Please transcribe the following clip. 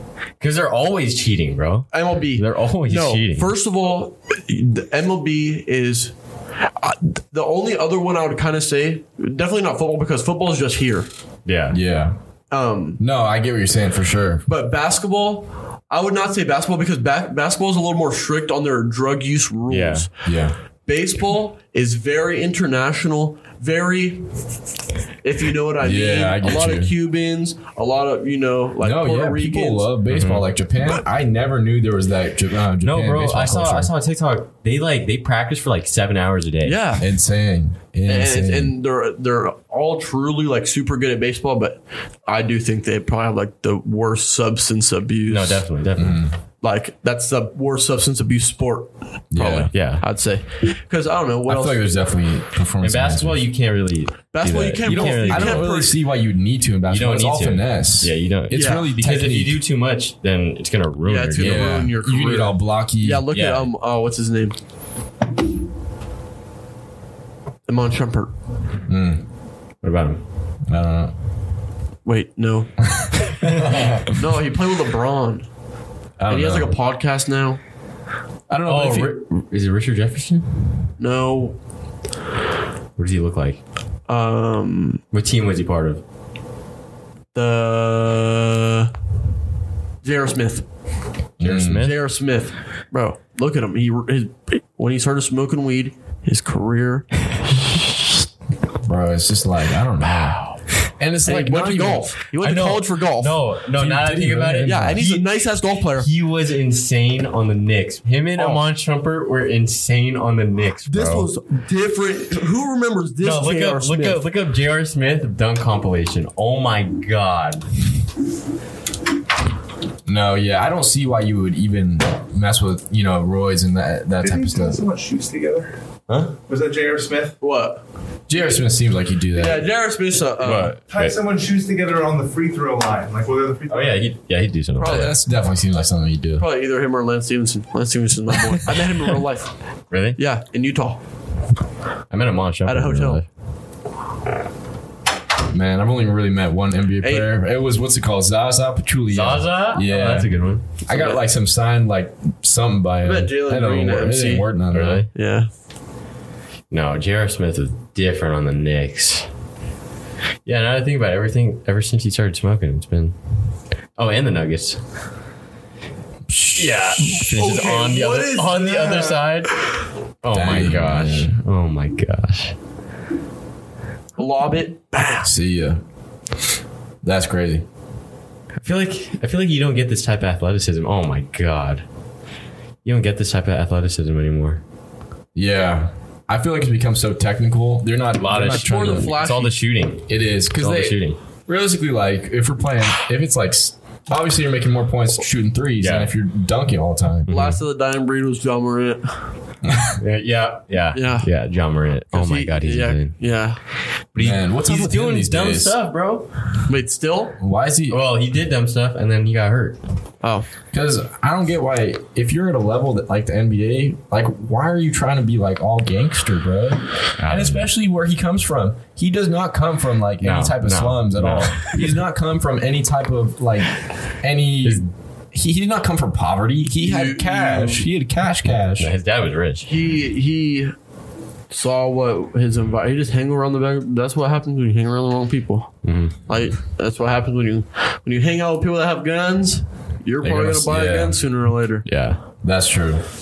Because they're always cheating, bro. MLB. They're always no, cheating. First of all, the MLB is uh, the only other one I would kind of say. Definitely not football because football is just here. yeah. Yeah. Um, No, I get what you're saying for sure. but basketball, I would not say basketball because ba- basketball is a little more strict on their drug use rules. Yeah. Yeah. Baseball is very international, very, if you know what I Yeah, mean. I a get lot of you. Cubans, a lot of, you know, like No, Puerto yeah, Ricans. people love baseball. Like Japan, I never knew there was that Ja- uh, Japan Mm-hmm. No, bro. baseball I saw. culture. I saw on TikTok. They like they practice for like seven hours a day. yeah. Insane. Insane. and, and they're they're all truly like super good at baseball, but I do think they probably have like the worst substance abuse. No, definitely, definitely. Like that's the worst substance abuse sport. Probably, Yeah. Yeah. I'd say because I don't know Uh-huh. I what feel else. like there's definitely In performance. basketball, enhancers. you can't really. do Basketball, you that. can't- You don't you really. I can't don't really per- see why you'd need to in you basketball. don't It's need all to. finesse. Yeah, you don't. It's Yeah. really because if technique. you do too much, then it's gonna ruin Yeah, your it's game. gonna ruin your You career. need all blocky. yeah, look at Yeah. um. Oh, what's his name? Amon Shumpert. What about him? I don't know. Wait, no. no, he played with I LeBron, and don't he know. has like a podcast now. I don't know. but Oh, if you- Ri- is it Richard Jefferson? No, What does he look like? um, What team was he part of? the J.R. Smith. Jared Smith. J.R. Smith, bro, look at him. He his, when he started smoking weed, his career. bro, it's just like I don't know. And it's like he not went to even- golf. He went I to know. college for golf. No, no. Dude, now that I did he think about really? it, yeah, and he's he, a nice ass golf player. he was insane on the Knicks. Him and Oh. Amon Shumpert were insane on the Knicks. Bro. this was different. Who remembers this? No, look J.R. up, look Smith? up, look up J.R. Smith dunk compilation. Oh my god. No, yeah, I don't see why you would even mess with you know roids and that that type of Didn't you guys stuff. so much shoots together? Huh? Was that J.R. Smith? What? J.R. Smith seems like you do that. Yeah, J.R. Smith's a. Uh, Tie someone's shoes together on the free throw line, like whether the free throw. Oh yeah, line- he yeah he'd do something. That Like that. that's definitely seems like something you do. Probably either him or Lance Stevenson. Lance Stevenson's my boy. I met him in real life. Really? Yeah, in Utah. I met Amon Shumpert At a in real hotel. life. Man, I've only really met one NBA Hey. player. It was what's it called, Zaza Pachulia. Zaza? Yeah. Oh, that's a good one. I got like some signed like something by him. bet Jalen That don't Green at work- it MC. didn't work none of Really? that. Yeah. No, J.R. Smith was different on the Knicks. Yeah, now that I think about it, everything ever since he started smoking, it's been. Oh, and the Nuggets. Yeah, finishes Okay, on the what other is on the other that? side. Oh my Dang, gosh! man. Oh my gosh! Lob it. See ya. That's crazy. I feel like I feel like you don't get this type of athleticism. Oh my god! You don't get this type of athleticism anymore. Yeah. I feel like it's become so technical. They're not. A lot they're of not shooting. trying Or the to, flash- It's all the shooting. It is It's because all the they shooting. realistically like if we're playing if it's like s- obviously you're making more points shooting threes Yeah. Mm-hmm. than if you're dunking all the time. Last of the dying breed was John Morant. Yeah, yeah, yeah, Yeah. yeah. John Morant. Oh my He- god, he's yeah, insane. yeah. But he- Man, what's up he's with him doing these dumb days? stuff, bro. Wait, still? Why is he? Well, he did dumb stuff and then he got hurt. Oh, Because I don't get why if you're at a level that like the NBA, like why are you trying to be like all gangster, bro? And especially where he comes from, he does not come from like No, any type of no, slums at no. all. He's not come from any type of like any. His- he, he did not come from poverty. He You- had cash. He had cash, cash. His dad was rich. he he saw what his environment. He just hang around the back. That's what happens when you hang around the wrong people. Like that's what happens when you when you hang out with people that have guns. You're They're probably gonna gonna s- buy a yeah. gun sooner or later. Yeah. That's true.